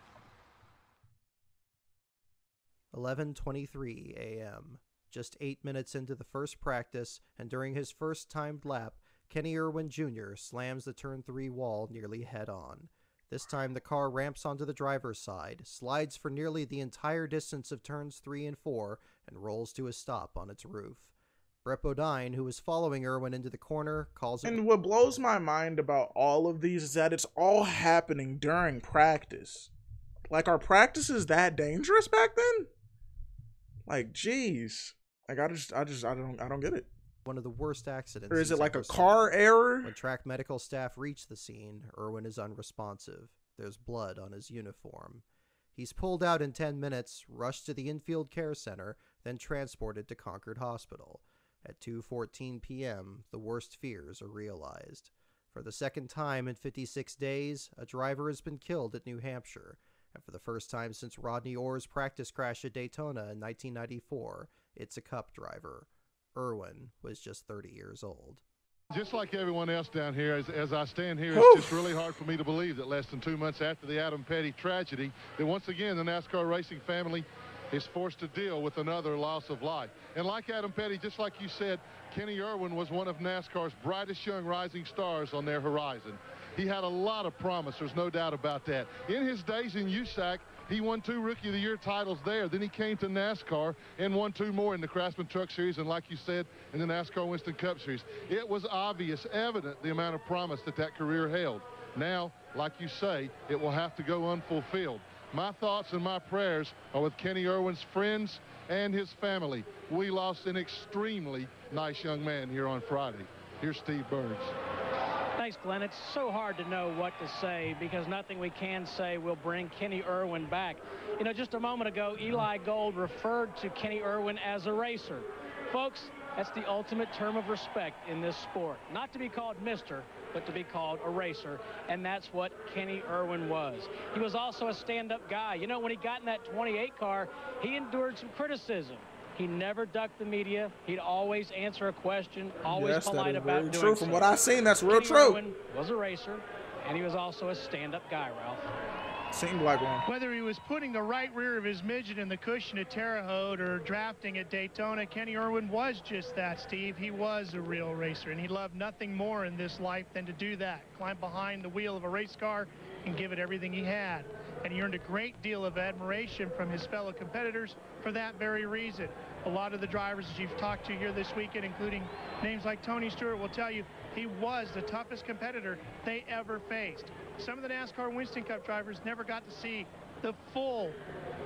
Eleven twenty-three a.m. Just eight minutes into the first practice, and during his first timed lap, Kenny Irwin Jr. slams the turn three wall nearly head on. This time, the car ramps onto the driver's side, slides for nearly the entire distance of turns three and four, and rolls to a stop on its roof. Brett Bodine, who was following Irwin into the corner, calls And what blows my mind about all of these is that it's all happening during practice. Like, are practices that dangerous back then? Like, jeez. Like, I just, I just, I don't, I don't get it. one of the worst accidents. Or is it like a car error? When track medical staff reach the scene, Irwin is unresponsive. There's blood on his uniform. He's pulled out in 10 minutes, rushed to the infield care center, then transported to Concord Hospital. At 2:14 p.m., the worst fears are realized. For the second time in 56 days, a driver has been killed at New Hampshire, and for the first time since Rodney Orr's practice crash at Daytona in 1994, it's a cup driver. Irwin was just 30 years old. Just like everyone else down here, as, as I stand here, Oof. it's just really hard for me to believe that less than two months after the Adam Petty tragedy, that once again the NASCAR racing family is forced to deal with another loss of life. And like Adam Petty, just like you said, Kenny Irwin was one of NASCAR's brightest young rising stars on their horizon. He had a lot of promise, there's no doubt about that. In his days in USAC, he won two Rookie of the Year titles there. Then he came to NASCAR and won two more in the Craftsman Truck Series and, like you said, in the NASCAR Winston Cup Series. It was obvious, evident, the amount of promise that that career held. Now, like you say, it will have to go unfulfilled. My thoughts and my prayers are with Kenny Irwin's friends and his family. We lost an extremely nice young man here on Friday. Here's Steve Byrnes. Glenn. It's so hard to know what to say because nothing we can say will bring Kenny Irwin back. You know, just a moment ago, Eli Gold referred to Kenny Irwin as a racer. Folks, That's the ultimate term of respect in this sport. Not to be called Mr., but to be called a racer. And that's what Kenny Irwin was. He was also a stand-up guy. You know, when he got in that 28 car, he endured some criticism. He never ducked the media. He'd always answer a question, always yes, polite that is about very doing true. so. From what I've seen, that's real Kenny true. Irwin was a racer, and he was also a stand-up guy, Ralph. Seemed like one. Whether he was putting the right rear of his midget in the cushion at Terre Haute or drafting at Daytona, Kenny Irwin was just that, Steve. He was a real racer, and he loved nothing more in this life than to do that. Climb behind the wheel of a race car and give it everything he had. And he earned a great deal of admiration from his fellow competitors for that very reason. A lot of the drivers that you've talked to here this weekend, including names like Tony Stewart, will tell you he was the toughest competitor they ever faced. Some of the NASCAR Winston Cup drivers never got to see the full